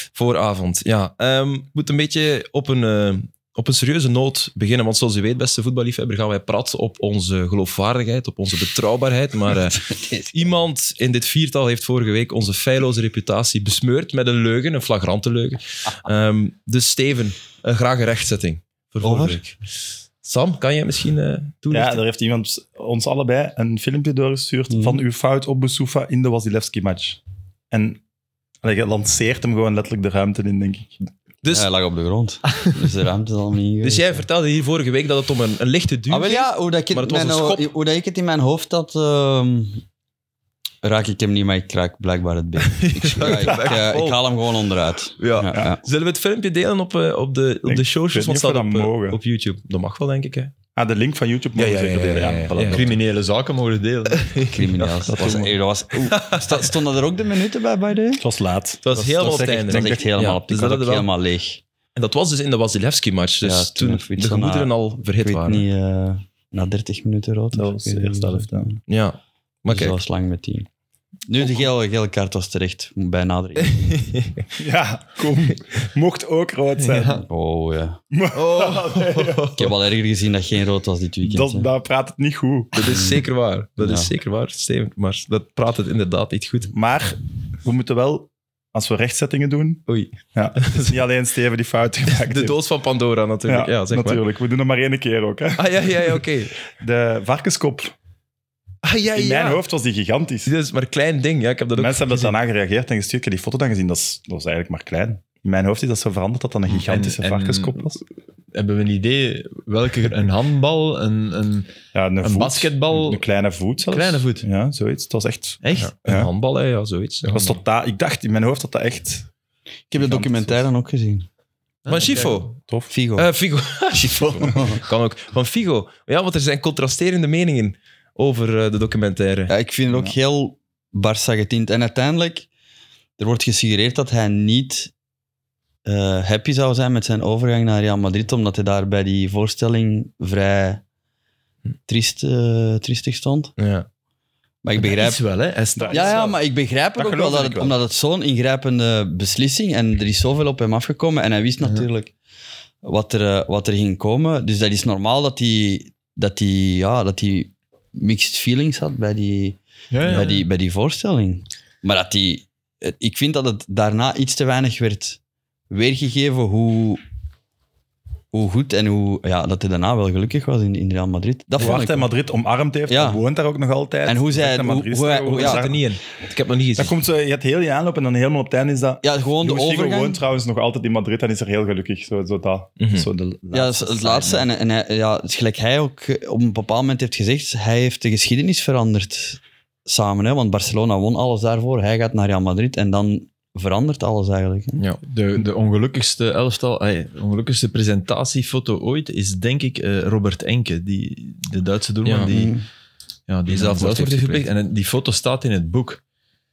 Vooravond, ja. Ehm moet een beetje op een, eh, op een serieuze noot beginnen. Want zoals u weet, beste voetballiefhebber, gaan wij praten op onze geloofwaardigheid, op onze betrouwbaarheid. Maar eh, iemand in dit viertal heeft vorige week onze feilloze reputatie besmeurd met een leugen, een flagrante leugen. Ehm, dus Steven, eh, graag een rechtzetting voor vorige Over? week. Sam, kan jij misschien eh Ja, toelichten? daar heeft iemand ons allebei een filmpje doorgestuurd Mhm. van uw fout op Boussoufa in de Wasilewski-match. En allee, je lanceert hem gewoon letterlijk de ruimte in, denk ik. dus, hij lag op de grond. Dus de ruimte is al niet ingewezen. dus jij vertelde hier vorige week dat het om een, een lichte duw Ah, wel ging. ja, hoe, dat ik, het Maar het was mijn- een schop. hoe dat ik het in mijn hoofd had, ehm, raak ik hem niet, maar ik raak blijkbaar het been. Ik, ja, ik, eh, ik haal hem gewoon onderuit. oh. Ja. Ja, ja. Zullen we het filmpje delen op, eh, op de, op Ik de weet showshows? Want niet of het staat we op, dat eh, mogen. op YouTube. Dat mag wel, denk ik. Hè? Ah, de link van YouTube mogen we zeker delen. Ja, voilà, dat- criminele zaken mogen delen. Crimineel. dat was, eh, dat was, oeh, sta- stonden er ook de minuten bij, by the way? Het was laat. Het was helemaal dat op het zeg ik- einde. Dat denk is echt helemaal ja, op. Ik dus was dat ook hadden we helemaal leeg. En dat was dus in de Wasilewski-match. Dus Ja, toen toen heeft Fietsen de gemoederen na- al Ik verhit weet waren. niet, eh, na 30 minuten rood. Dat of was ik weet de niet eerste hoe helft, dat- ja. Ja, maar Dus kijk. dat was lang met 10. Nu de gele, gele kaart was terecht, bij nadering. Ja, kom. Mocht ook rood zijn. Oh ja. Oh, Ik heb al erger gezien dat geen rood was dit weekend. hè. Dat, daar praat het niet goed. dat is zeker waar. Dat Ja. is zeker waar, Steven. Maar dat praat het inderdaad niet goed. Maar we moeten wel, als we rechtzettingen doen, Oei. ja, het is niet alleen Steven die fout gemaakt heeft. De doos van Pandora natuurlijk. Ja, zeg natuurlijk. We doen het maar één keer ook. Hè. maar. Ah, ja, ja, ja oké. De varkenskop. Ah, ja, In ja. mijn hoofd was die gigantisch. Dat is maar een klein ding. Ja, ik heb dat ook Mensen hebben daarna gereageerd en gestuurd. Ik heb die foto dan gezien. Dat is, dat is eigenlijk maar klein. In mijn hoofd is dat zo veranderd dat dat een gigantische En- en- varkenskop was. Hebben we een idee welke? Een handbal, een, een Ja, een, Een voet, basketbal- Een kleine voet zelfs. kleine voet. Ja, zoiets. Het was echt... Echt? Ja, een Ja. handbal, hè, ja, zoiets. Ja. het Was totaal, ik dacht in mijn hoofd dat dat echt Ik heb de documentaire ook gezien. Van Schifo. tof Figo. Eh, Figo. Schifo. Kan ook. Van Figo. Ja, want er zijn contrasterende meningen over eh, de documentaire. ja, ik vind het ook Ja. heel Barça getint. En uiteindelijk, er wordt gesuggereerd dat hij niet eh, happy zou zijn met zijn overgang naar Real Madrid, omdat hij daar bij die voorstelling vrij Hm. triest, eh, triestig stond. Ja. Maar ik begrijp... is wel, hè? Hij staat- Ja, ja, maar ik begrijp het Dat ook wel, geloof dat ik het, wel. omdat het zo'n ingrijpende beslissing en er is zoveel op hem afgekomen en hij wist Ja. natuurlijk wat er, eh, wat er ging komen. Dus dat is normaal dat hij, dat hij, ja, dat hij mixed feelings had bij die, Ja, ja. bij die, bij die voorstelling. Maar dat hij, eh, ik vind dat het daarna iets te weinig werd weergegeven hoe, hoe goed en hoe, ja, dat hij daarna wel gelukkig was in, in Real Madrid. Dat vond Wacht ik hij wel. Madrid omarmd heeft, Ja. hij woont daar ook nog altijd. En hoe zij Echt het- een hoe- Madridista hoe hij- hoe- geworden. ja, Zat er niet in. Ik heb nog niet Dan gezien. komt zo, je hebt heel je aanloop en dan helemaal op het einde is dat... ja, gewoon de Luis Figo overgang. woont trouwens nog altijd in Madrid en is er heel gelukkig. Zo, zo dat. Mhm. Zo de Ja, dat is het laatste. En, en hij, ja, het is gelijk hij ook eh, op een bepaald moment heeft gezegd, hij heeft de geschiedenis veranderd samen. Hè? Want Barcelona won alles daarvoor, hij gaat naar Real Madrid en dan verandert alles eigenlijk. hè. Ja. De, de ongelukkigste elftal, ay, ongelukkigste presentatiefoto ooit is denk ik eh, Robert Enke, die, de Duitse doelman Ja. die, Mm. ja, die, Die zelf zelfmoord wordt heeft heeft gepleegd. gepleegd. En die foto staat in het boek.